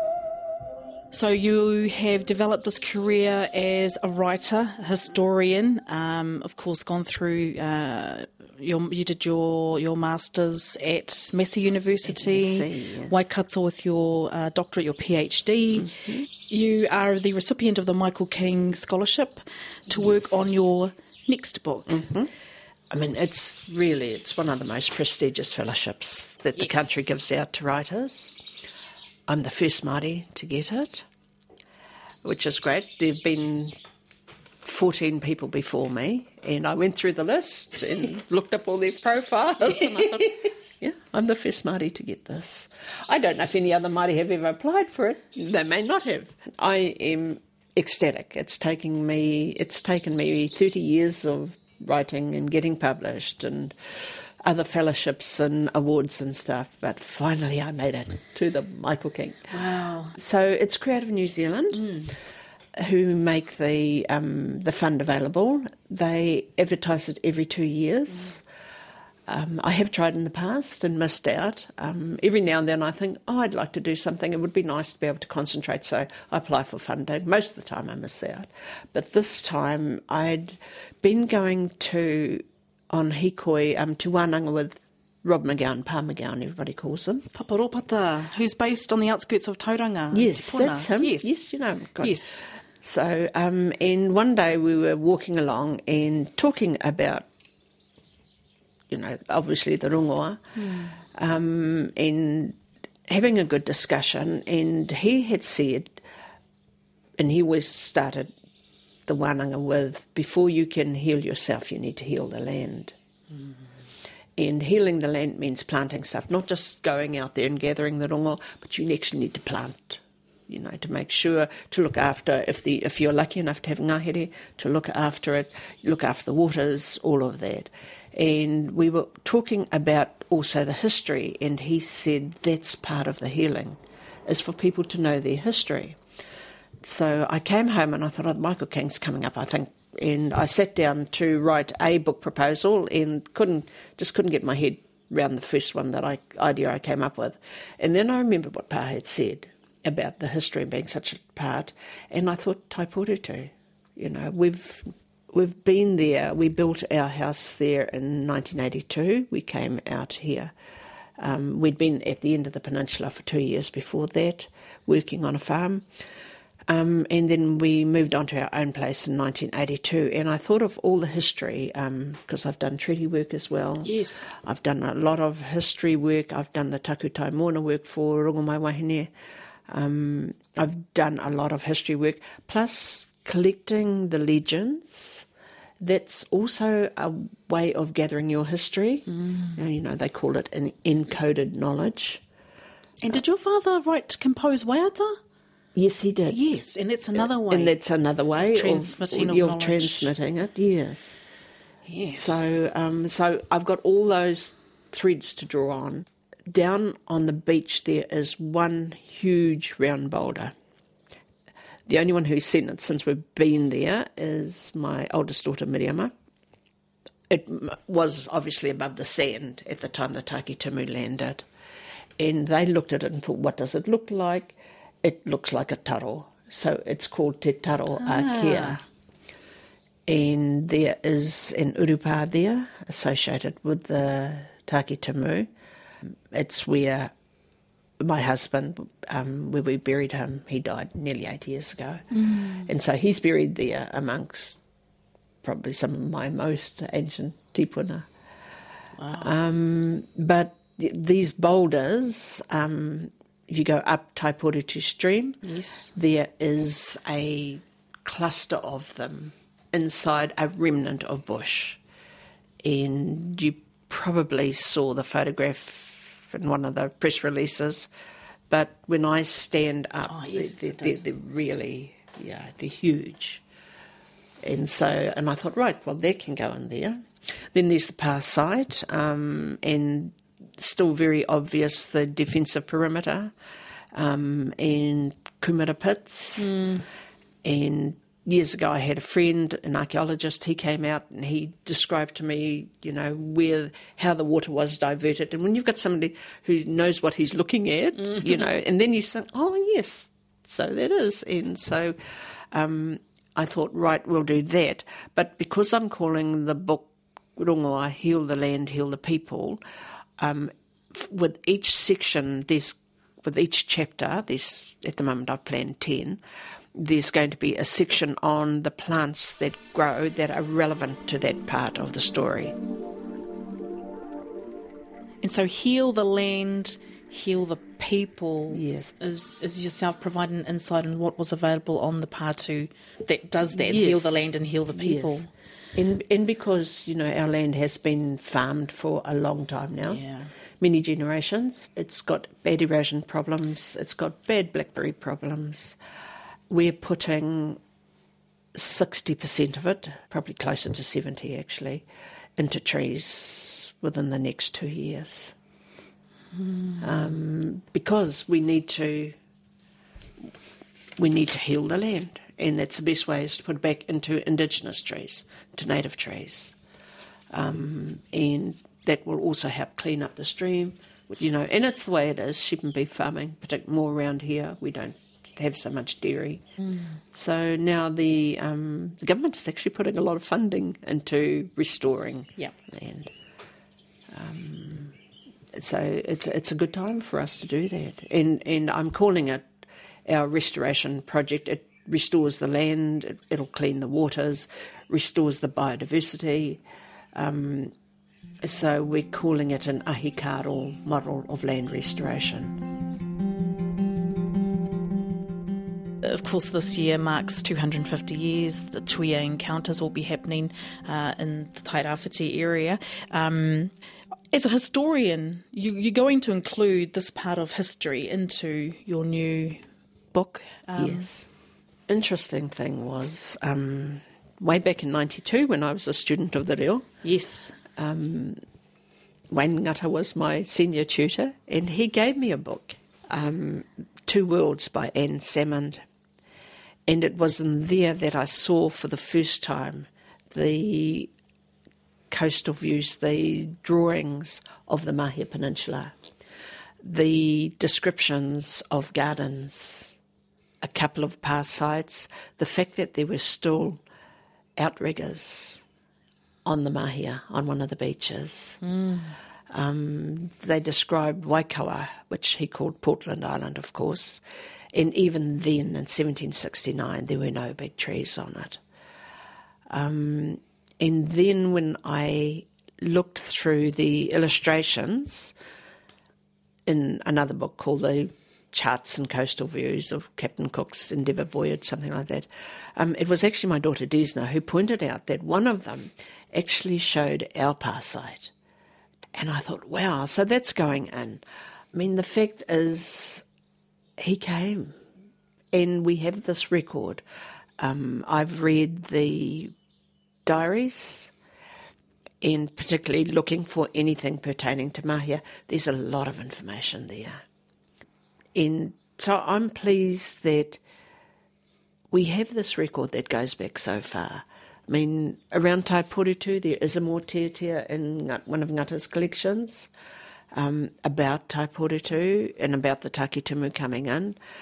So you have developed this career as a writer, a historian. Um, of course, gone through. Uh, your, you did your your masters at Massey University, MSc, yes. Waikato with your uh, doctorate, your PhD. Mm-hmm. You are the recipient of the Michael King Scholarship to work on your next book. Mm-hmm. I mean, it's really it's one of the most prestigious fellowships that the country gives out to writers. I'm the first Māori to get it, which is great. There've been 14 people before me, and I went through the list and looked up all their profiles. And I thought, yeah, I'm the first Māori to get this. I don't know if any other Māori have ever applied for it. They may not have. I am ecstatic. It's taking me. It's taken me 30 years of writing and getting published and other fellowships and awards and stuff. But finally, I made it to the Michael King. Wow. So it's Creative New Zealand who make the um, the fund available. They advertise it every two years. Um, I have tried in the past and missed out. Um, every now and then I think, oh, I'd like to do something. It would be nice to be able to concentrate. So I apply for funding. Most of the time I miss out. But this time I'd been going to, on Hikoi, um, to Wananga with Rob McGowan, Pa McGowan, everybody calls him. Paparopata, who's based on the outskirts of Tauranga. Yes, that's him. Yes. Yes, you know him. God. Yes. So, um, and one day we were walking along and talking about, you know, obviously the rongoa, um, and having a good discussion. And he had said, and he always started the wananga with, before you can heal yourself, you need to heal the land. Mm-hmm. And healing the land means planting stuff, not just going out there and gathering the rongo, but you actually need to plant. You know, to make sure to look after if the if you're lucky enough to have ngahere, to look after it, look after the waters, all of that. And we were talking about also the history, and he said that's part of the healing, is for people to know their history. So I came home and I thought, oh, Michael King's coming up, I think. And I sat down to write a book proposal and couldn't just couldn't get my head around the first one that I idea I came up with. And then I remembered what Pa had said about the history being such a part, and I thought Taiporutu. You know, we've we've been there. We built our house there in 1982. We came out here. Um, we'd been at the end of the peninsula for two years before that, working on a farm. Um, and then we moved on to our own place in 1982. And I thought of all the history because I've done treaty work as well. Yes. I've done a lot of history work. I've done the Takutai Moana work for Rongomai Wahine. Um, I've done a lot of history work, plus collecting the legends. That's also a way of gathering your history. Mm. You know, they call it an encoded knowledge. And did your father write, compose Waiata? Yes, he did. Yes, and that's another way. And that's another way of transmitting of of transmitting it. Yes. yes. So, um, so I've got all those threads to draw on. Down on the beach, there is one huge round boulder. The only one who's seen it since we've been there is my oldest daughter, Miriama. It was obviously above the sand at the time the Taki Timu landed. And they looked at it and thought, what does it look like? It looks like a taro. So it's called Te Taro Akea and there is an urupa there associated with the Taki Timu. It's where my husband, um, where we buried him, he died nearly eight years ago. And so he's buried there amongst probably some of my most ancient tipuna. Um, but th- these boulders, um, if you go up Taiporutu Stream, Yes. there is a cluster of them inside a remnant of bush. And you probably saw the photograph in one of the press releases. But when I stand up, Oh, yes, they're, they're, they're really, yeah, they're huge. And so, and I thought, right, well, that can go in there. Then there's the pā site, um, and still very obvious the defensive perimeter. um, and kumara pits. Mm. And years ago, I had a friend, an archaeologist. He came out and he described to me, you know, where how the water was diverted. And when you've got somebody who knows what he's looking at, mm-hmm. you know, and then you think, oh yes, so that is. And so um, I thought, right, we'll do that. But because I'm calling the book Rongoa, Heal the Land, Heal the People, um, with each section, there's with each chapter, there's at the moment I've planned ten there's going to be a section on the plants that grow that are relevant to that part of the story. And so, heal the land, heal the people. Yes. Is, is yourself providing insight on what was available on the part Pātū that does that, yes. heal the land and heal the people? Yes. And, and because, you know, our land has been farmed for a long time now. Yeah many generations. It's got bad erosion problems, it's got bad blackberry problems we're putting 60% of it, probably closer to 70 actually, into trees within the next two years. Mm. Um, because we need to we need to heal the land and that's the best way is to put it back into indigenous trees, to native trees. Um, and that will also help clean up the stream. You know, and it's the way it is, sheep and beef farming, particularly more around here. We don't have so much dairy. Mm. So now the um, the government is actually putting a lot of funding into restoring yep. land. Um, so it's it's a good time for us to do that, and and I'm calling it our restoration project. It restores the land, it, it'll clean the waters, restores the biodiversity. Um, so we're calling it an ahikāroa model of land restoration. Of course, this year marks 250 years. The Tuia encounters will be happening uh, in the Tairāwhiti area. Um, as a historian, you, are going to include this part of history into your new book. Um, yes. Interesting thing was um, way back in 92 when I was a student of the Reo. Yes. Um, Wayne Ngata was my senior tutor, and he gave me a book, um, Two Worlds by Anne Salmond. And it was in there that I saw for the first time the coastal views, the drawings of the Mahia Peninsula, the descriptions of gardens, a couple of past sites, the fact that there were still outriggers on the Mahia, on one of the beaches. Mm. Um, they described Waikawa, which he called Portland Island, of course, and even then, in 1769, there were no big trees on it. Um, and then when I looked through the illustrations in another book called The Charts and Coastal Views of Captain Cook's Endeavour Voyage, something like that, um, it was actually my daughter Desna who pointed out that one of them actually showed our pass site. And I thought, wow, so that's going in. I mean, the fact is, he came, and we have this record. Um, I've read the diaries, and particularly looking for anything pertaining to Mahia. There's a lot of information there, and so I'm pleased that we have this record that goes back so far. I mean, around Taiporutu, there is a more mōteatea in one of Ngata's collections um, about Taiporutu and about the Takitimu coming in.